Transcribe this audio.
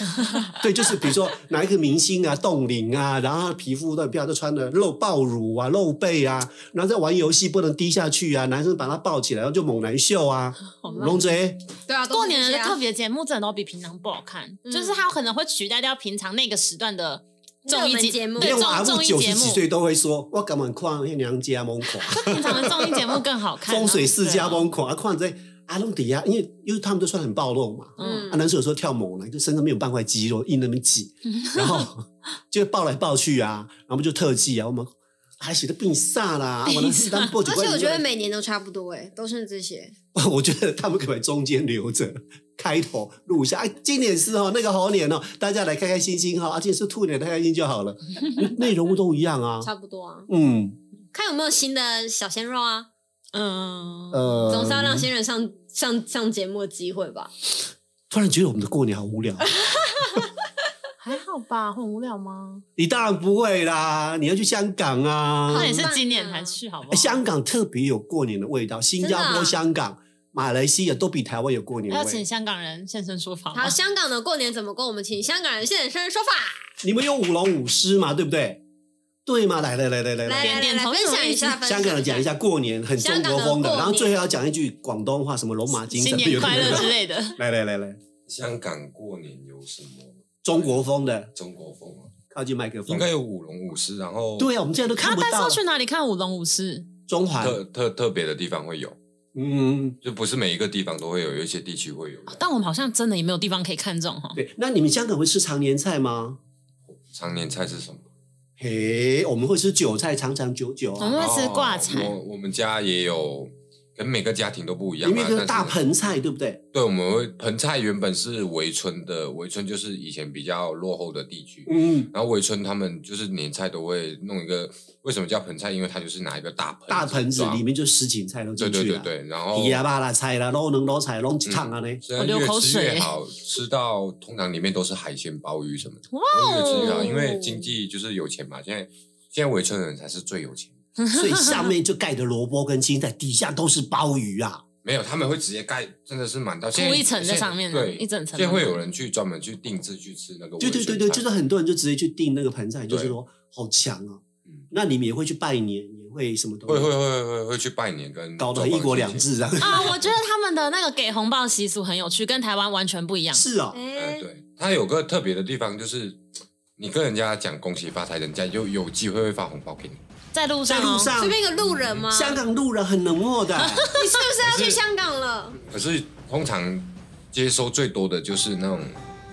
对，就是比如说哪一个明星啊，冻龄啊，然后他皮肤都很漂亮，就穿的露爆乳啊、露背啊，然后在玩游戏不能低下去啊，男生把他抱起来，然后就猛男秀啊， 好烂龙贼。对啊，过年的特特别节目真的都比平常不好看，嗯就是它可能会取代掉平常那个时段的综热艺门节目对连综我阿综母艺九节十几目，岁都会说，我根本看那娘家猛看，平常的综艺节目更好看。风水世家对啊，猛看，啊看在阿龙底下，因为因为他们都穿得很暴露嘛，嗯，啊，男生有时候跳猛了，就身上没有半块肌肉，硬那么挤，嗯然 后就抱来抱去啊，然后就特技啊，我们还写的病煞啦， 啊我那是当破几而块且我觉得每年都差不多，哎，都是这些。 我觉得他们可不可以中间留着，开头录一下？哎，今年是哦，那个猴年哦，大家来开开心心哈、啊，今年是兔年，开开心就好 了，内容都一样啊，差不多啊，嗯。看有没有新的小鲜肉啊，嗯，呃，总是要让新人上上上节目的机会吧。突然觉得我们的过年好无 聊。还好吧，很无聊吗？你当然不会啦，你要去香港啊那好。也是浪漫今年啊才去，好不好？哎香港特别有过年的味道，新加坡、真的啊香港、马来西亚都比台湾有过年要味请。香港人现身说法吗好，？香港的过年怎么过？我们请香港人现身说法，你们有舞龙舞狮嘛？对不对？对嘛？来来来来来来来点来点来，头分享一下，有分享香港人讲一下过年很中国香港风的，的过年然后最后要讲一句广东话，什么龙马精 神，新年快乐之的。类的， 来来来来，香港过年有什么中国风的，中国风啊？靠近麦克应风。该有舞龙舞狮，然后对啊，我们现在都看他不带到上去哪里看舞龙舞狮？中环。特特特别的地方会有，嗯，就不是每一个地方都会有，有一些地区会有啊的。哦但我们好像真的也没有地方可以看这种哈。对。那你们香港会吃常年菜吗？常年菜是什么？嘿，我们会吃韭菜，长长久久我啊。嗯们会吃挂哦彩，我我们家也有，跟每个家庭都不一样里嘛。面但有是大盆菜，对不对？对，我们会盆菜原本是围村的，围村就是以前比较落后的地区。嗯，然后围村他们就是年菜都会弄一个，为什么叫盆菜？因为它就是拿一个大盆大盆子装里面就什锦菜都对进对去对了，对，然后皮呀、巴啦菜啦，捞能捞菜，捞几趟啊呢？虽我然哦流越口吃越水好，吃到通常里面都是海鲜、鲍鱼什么的，哇越吃越好，哦！因为经济就是有钱嘛。现在现在围村人才是最有钱的，所以下面就盖的萝卜跟青菜，底下都是鲍鱼啊。没有他们会直接盖，真的是满到现铺一层在现上面对，一整层现在的会有人去专门去定制去吃那个。对对对对，就是。很多人就直接去订那个盆菜，就是说好强哦嗯。那你们也会去拜年，也会什么东会西？会会会会去拜年跟搞得周一帮国亲两戚，制啊？啊，我觉得他们的那个给红包习俗很有趣，跟台湾完全不一 样。是哦，呃，哎，对，它有个特别的地方就是，你跟人家讲恭喜发财，人家就有机会会发红包给你。在路上、在哦，路上随，便一个路人吗？香港路人很冷漠 的。你是不是要可去是香港了？可是通常接收最多的就是那种，